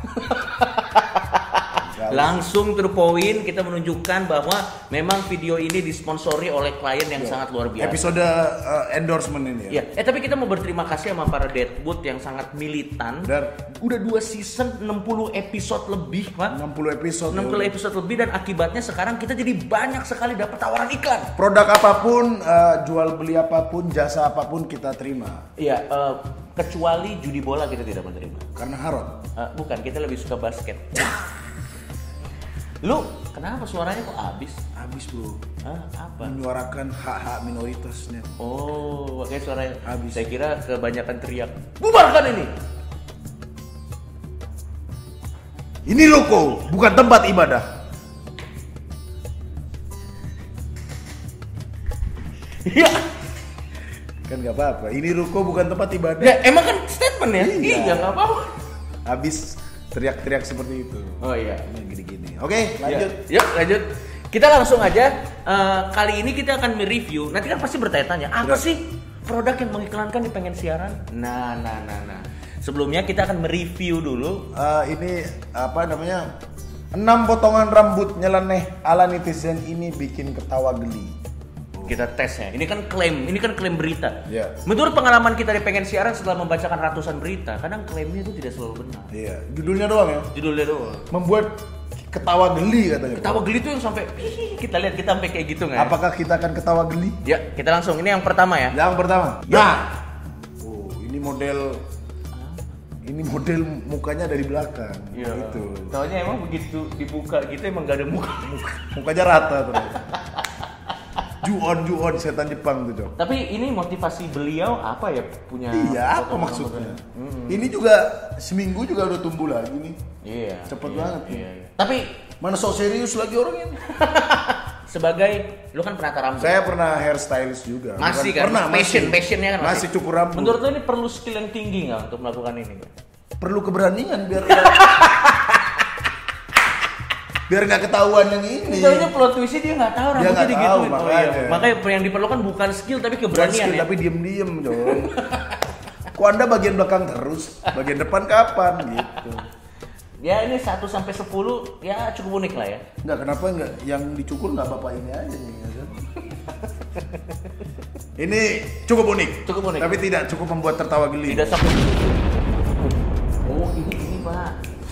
Langsung to the point, kita menunjukkan bahwa memang video ini disponsori oleh klien yang sangat luar biasa. Episode uh, endorsement ini ya. Ya, eh tapi kita mau berterima kasih sama para Deadwood yang sangat militan. Dan Udah dua season 60 episode lebih, Pak. 60 episode. 60 episode lebih dan akibatnya sekarang kita jadi banyak sekali dapat tawaran iklan. Produk apa pun, uh, jual beli apa pun, jasa apa pun kita terima. Iya, eh, kecuali judi bola kita tidak menerima. Karena haram. Eh, bukan, kita lebih suka basket. Lu kenapa suaranya kok habis? Habis bro. Hah, apa? Menyuarakan hak-hak minoritasnya. Oh, makanya suaranya Habis. Saya kira kebanyakan teriak. Bubarkan ini. Ini ruko, bukan tempat ibadah. Iya. Kan nggak apa-apa. Ini ruko bukan tempat ibadah. Ya, emang kan statement ya? Iya. Iya, nggak apa-apa. Habis teriak-teriak seperti itu. Oh iya. Ini gini-gini. Oke, lanjut. Ya, Yuk lanjut. Kita langsung aja. eh, kali ini kita akan mereview. Nanti kan pasti bertanya-tanya, apa sih produk yang mengiklankan di pengen siaran? Nah, nah, nah, nah. Sebelumnya kita akan mereview dulu. Eh, ini apa namanya? Enam potongan rambut nyeleneh ala netizen ini bikin ketawa geli. Kita tes ya. Ini kan klaim, ini kan klaim berita. Iya. Menurut pengalaman kita di pengen siaran setelah membacakan ratusan berita, kadang klaimnya itu tidak selalu benar. Iya, judulnya doang ya. Judulnya doang. Membuat ketawa geli katanya. Ketawa geli tuh yang sampai "Ih, kita lihat kita sampai kayak gitu nggak? ya? Apakah kita akan ketawa geli? Ya, kita langsung. Ini yang pertama ya. Yang pertama. Nah. Oh, ini model ini model mukanya dari belakang. Iya. Gitu. Taunya emang begitu dibuka gitu emang gak ada muka. Mukanya rata terus. Juon juon setan Jepang tuh, Cok. Tapi ini motivasi beliau apa ya punya? Iya, apa maksudnya? rambutnya? Ini juga seminggu juga udah tumbuh lagi nih. Iya. Cepet iya, banget. Iya, iya. Tapi Mana sok serius lagi orangnya? sebagai lu kan penata rambut. Saya pernah hairstylist juga. masih Bukan- kan? Pernah, passion, masih. passionnya kan Masih cukur rambut. Menurut lu ini perlu skill yang tinggi nggak untuk melakukan ini? perlu keberanian biar biar nggak ketahuan yang ini. Taunya plot twistnya dia nggak tahu Dia rambutnya nggak digituin. tahu, Oh, iya. makanya. Makanya yang diperlukan bukan skill tapi Bukan keberanian skill, ya. tapi diem-diem dong. Kok anda bagian belakang terus, bagian depan kapan gitu? Ya ini 1 sampai 10 ya cukup unik lah ya. Enggak kenapa enggak yang dicukur nggak bapak ini aja nih ya kan? Ini cukup unik. Cukup unik. Tapi tidak cukup membuat tertawa geli. Tidak sampai Oh ini ini pak.